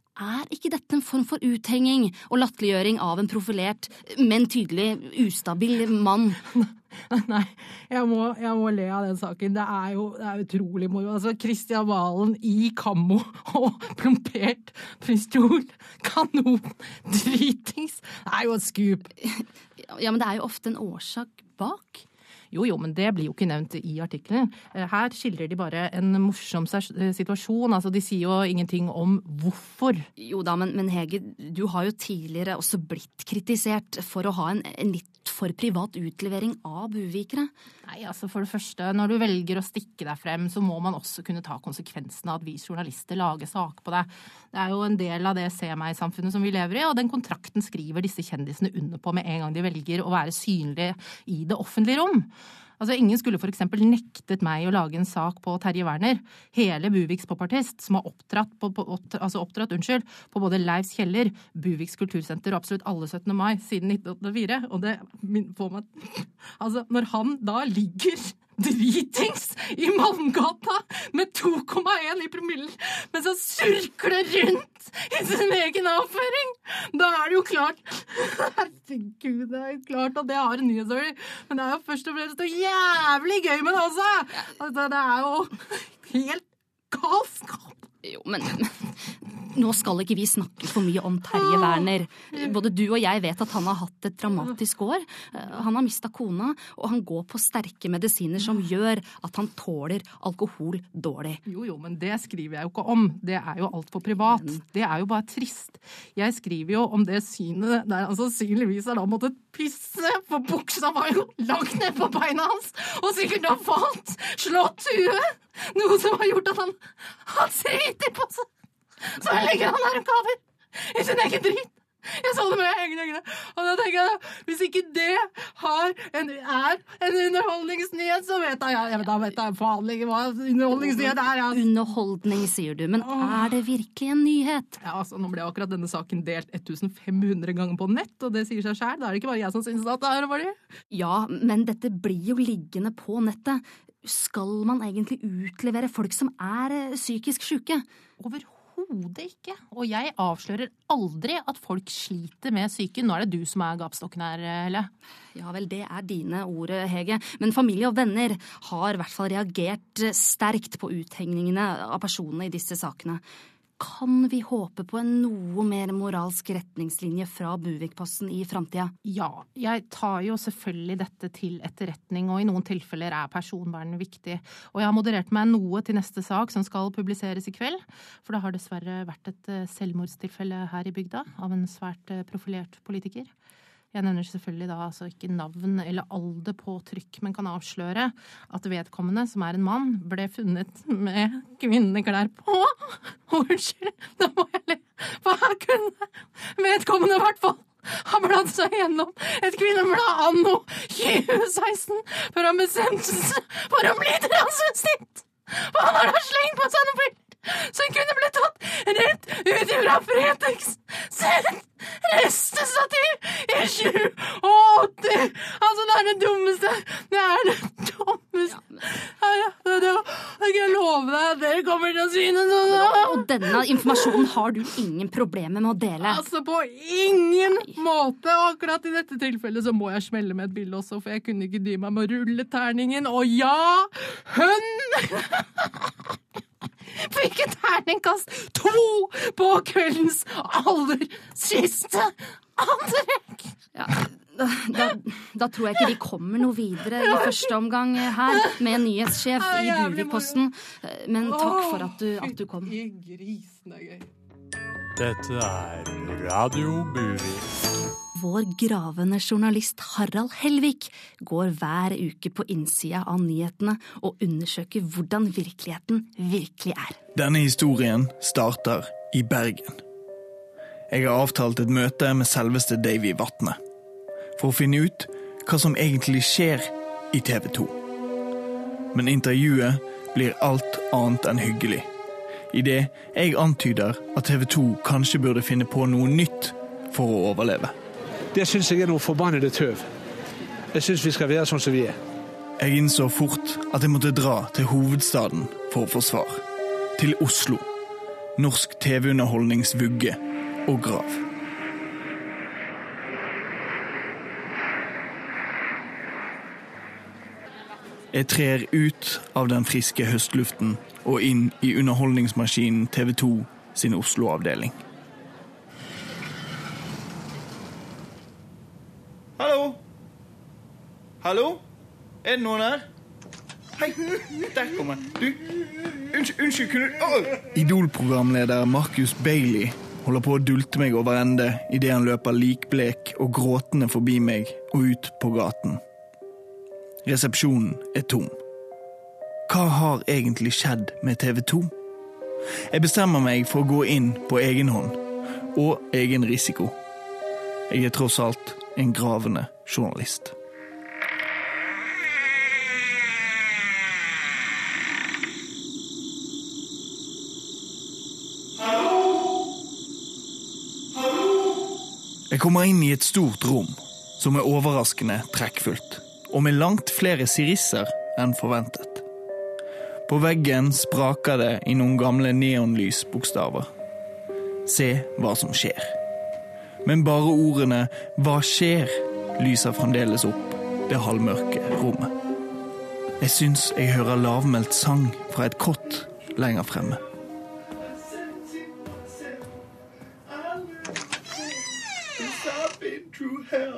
Er ikke dette en form for uthenging og latterliggjøring av en profilert, men tydelig ustabil mann? Nei, jeg må, jeg må le av den saken. Det er jo det er utrolig moro. Altså, Kristian Valen i kammo og plompert pistol, kanon, dritings. Det er jo et skup. Ja, men det er jo ofte en årsak bak. Jo, jo, men det blir jo ikke nevnt i artikkelen. Eh, Her skildrer de bare en morsom eh, situasjon. Altså, de sier jo ingenting om hvorfor. Jo da, men, men Hege, du har jo tidligere også blitt kritisert for å ha en, en litt for privat utlevering av buvikere. Nei, altså For det første, når du velger å stikke deg frem, så må man også kunne ta konsekvensen av at vi journalister lager saker på deg. Det er jo en del av det se meg-samfunnet som vi lever i, og den kontrakten skriver disse kjendisene under på med en gang de velger å være synlige i det offentlige rom. Altså, Ingen skulle f.eks. nektet meg å lage en sak på Terje Werner, hele Buviks popartist, som har oppdratt, på, på, oppdratt, altså oppdratt unnskyld, på både Leivs kjeller, Buviks kultursenter og absolutt alle 17. mai siden 1984. Og det får meg Altså, når han da ligger dritings i Malmgata med 2,1 i promille mens han surkler rundt i sin egen avføring, da er det jo klart Herregud, det er klart at det har en nyhetsstory, men det er jo først og fremst noe jævlig gøy med det også! Altså, det er jo helt galskap! Jo, men nå skal ikke vi snakke for mye om Terje Werner. Både du og jeg vet at han har hatt et dramatisk år. Eh, Han har mista kona, og han går på sterke medisiner som gjør at han tåler alkohol dårlig. Jo, jo, men det skriver jeg jo ikke om. Det er jo altfor privat. Det er jo bare trist. Jeg skriver jo om det synet der han sannsynligvis har da måttet pisse, for buksa var jo langt ned på beina hans, og sikkert har falt, slått huet, noe som har gjort at han har driti på seg. Så legger han der og kaver i sin egen drit. Jeg så det med egne øyne. Og da tenker jeg, hvis ikke det har en, er en underholdningsnyhet, så vet jeg, jeg vet, da vet jeg faen ikke hva underholdningsnyhet er. Ja. Underholdning, sier du, men er det virkelig en nyhet? Ja, altså, Nå ble akkurat denne saken delt 1500 ganger på nett, og det sier seg sjæl. Da er det ikke bare jeg som syns at det er det. Ja, men dette blir jo liggende på nettet. Skal man egentlig utlevere folk som er eh, psykisk syke? Overhodet ikke. Og jeg avslører aldri at folk sliter med psyken. Nå er det du som er gapstokken her, Helle. Ja vel, det er dine ord, Hege. Men familie og venner har i hvert fall reagert eh, sterkt på uthengningene av personene i disse sakene. Kan vi håpe på en noe mer moralsk retningslinje fra Buvik-posten i framtida? Ja, jeg tar jo selvfølgelig dette til etterretning, og i noen tilfeller er personvern viktig. Og jeg har moderert meg noe til neste sak som skal publiseres i kveld, for det har dessverre vært et eh, selvmordstilfelle her i bygda av en svært eh, profilert politiker. Jeg nevner selvfølgelig da altså ikke navn eller alder på trykk, men kan avsløre at vedkommende, som er en mann, ble funnet med kvinneklær på. Unnskyld, da må jeg le, for her kunne vedkommende i hvert fall ha bladd seg gjennom et kvinneblad anno 2016 før han bestemte seg for å bli transvestitt! For han har da slengt på seg noe som kunne bli tatt rett ut fra Fretex sitt restestativ i 87! Altså, det er det dummeste! Det er det dummeste! Ja, ja, det, det, Jeg kan love deg at dere kommer til å synes sånn! Og denne informasjonen har du ingen problemer med å dele. Altså på ingen måte! Og akkurat i dette tilfellet så må jeg smelle med et bilde også, for jeg kunne ikke dy meg med å rulle terningen. Og ja, hun fikk et terningkast to på kveldens aller siste antrekk! Ja, da, da, da tror jeg ikke vi kommer noe videre i første omgang her med nyhetssjef er i Buvik-posten. Men takk for at du, at du kom. Fytti grisen, det er gøy. Dette er Radio Buvik. Vår gravende journalist Harald Helvik går hver uke på innsida av nyhetene og undersøker hvordan virkeligheten virkelig er. Denne historien starter i Bergen. Jeg har avtalt et møte med selveste Davy Vatne for å finne ut hva som egentlig skjer i TV 2. Men intervjuet blir alt annet enn hyggelig. Idet jeg antyder at TV 2 kanskje burde finne på noe nytt for å overleve. Det syns jeg er noe forbannede tøv. Jeg syns vi skal være sånn som vi er. Jeg innså fort at jeg måtte dra til hovedstaden for å få svar. Til Oslo. Norsk TV-underholdnings vugge og grav. Jeg trer ut av den friske høstluften og inn i underholdningsmaskinen TV 2 sin Oslo-avdeling. Hallo? Hallo? Er det noen her? Hei, der kommer Du, unnskyld, unnskyld kunne du oh! Idol-programleder Marcus Bailey holder på å dulte meg over ende idet han løper likblek og gråtende forbi meg og ut på gaten. Resepsjonen er tom. Hva har egentlig skjedd med TV 2? Jeg bestemmer meg for å gå inn på egen hånd, og egen risiko. Jeg er tross alt en gravende journalist. Jeg kommer inn i et stort rom som er overraskende trekkfullt, og med langt flere sirisser enn forventet. På veggen spraker det i noen gamle neonlysbokstaver. Se hva som skjer. Men bare ordene 'Hva skjer?' lyser fremdeles opp det halvmørke rommet. Jeg syns jeg hører lavmælt sang fra et kott lenger fremme.